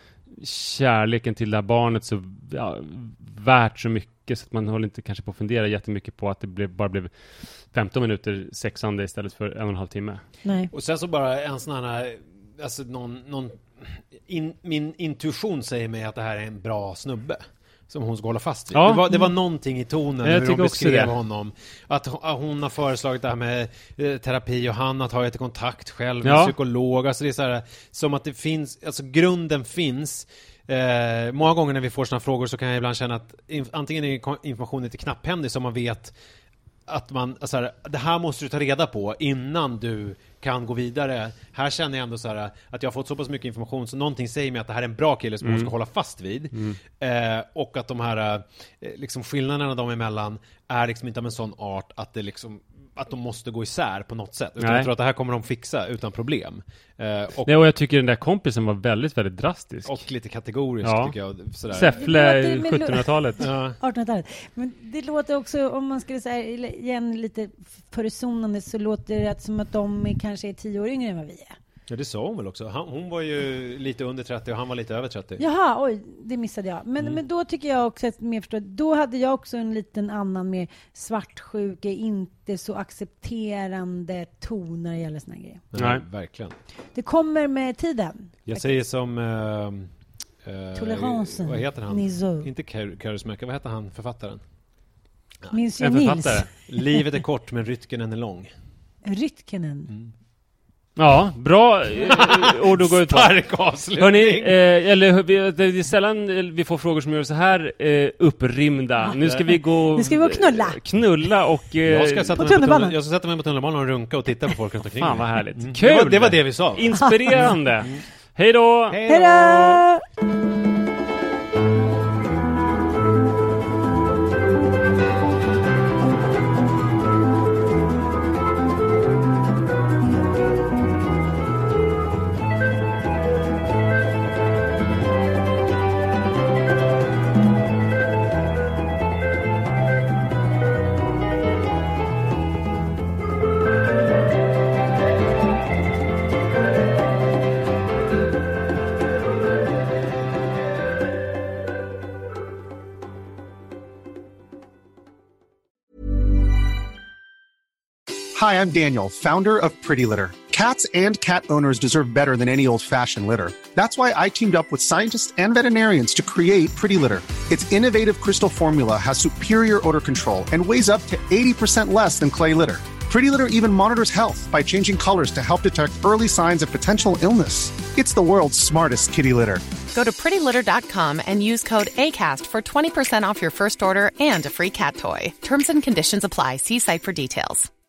kärleken till det här barnet så ja, värt så mycket så att man håller inte kanske på att fundera jättemycket på att det blev, bara blev 15 minuter sexande istället för en och en halv timme. nej. Och sen så bara en sån här, alltså någon, någon in, min intuition säger mig att det här är en bra snubbe. Som hon ska hålla fast vid. Ja. Det, var, det var någonting i tonen Jag hur också beskrev honom. Att hon, har föreslagit det här med eh, terapi och han har tagit kontakt själv med Ja. psykolog. Alltså det är så här, som att det finns, alltså grunden finns. Eh, många gånger när vi får sådana frågor så kan jag ibland känna att in, antingen är informationen lite knapphändig som man vet att man, alltså här, det här måste du ta reda på innan du kan gå vidare. Här känner jag ändå så här att jag har fått så pass mycket information så någonting säger mig att det här är en bra kille som hon ska hålla fast vid. Eh, och att de här eh, liksom skillnaderna dem emellan är liksom inte av en sån art att det liksom att de måste gå isär på något sätt. Utan Nej. jag tror att det här kommer de fixa utan problem. Eh, och, Nej, och jag tycker den där kompisen var väldigt, väldigt drastisk. och lite kategoriskt Ja. tycker jag. Sådär. Säffle Det låter- 1700-talet. Ja. 1800-talet. Men det låter också, om man skulle säga igen lite försonande, så låter det som att de är, kanske är tio år yngre än vad vi är. Ja, det sa hon väl också. Han, hon var ju lite under 30 och han var lite över 30. Jaha, oj, det missade jag. Men, Mm. men då tycker jag också att mer förstå, då hade jag också en liten annan mer svartsjuka, inte så accepterande ton när det gäller såna grejer. Nej. verkligen. Det kommer med tiden. Jag säger som... Uh, uh, Toleransen. Vad heter han? Niso. Inte Kaurismäki, vad heter han, författaren? Minns ju En Nils. författare. Livet är kort men rytken är lång. Rytkenen. Ja, bra eh, ord att gå ut på. Stark avslutning! Hörni, eh, eller det är sällan eh, vi får frågor som gör så här eh, upprymda. Nu ska vi gå... Nu ska vi gå och knulla. eh, Knulla och... Eh, jag, ska sätta på mig på tunnelbanan. tunnel, jag ska sätta mig på tunnelbanan och runka och titta på folk runt omkring Fan vad härligt. Mm. Kul! Det var, det var det vi sa. Inspirerande! Hej då! Hej då! I'm Daniel, founder of Pretty Litter. Cats and cat owners deserve better than any old fashioned litter. That's why I teamed up with scientists and veterinarians to create Pretty Litter. Its innovative crystal formula has superior odor control and weighs up to 80% less than clay litter. Pretty Litter even monitors health by changing colors to help detect early signs of potential illness. It's the world's smartest kitty litter. Go to prettylitter.com and use code ACAST for 20% off your first order and a free cat toy. Terms and conditions apply. See site for details.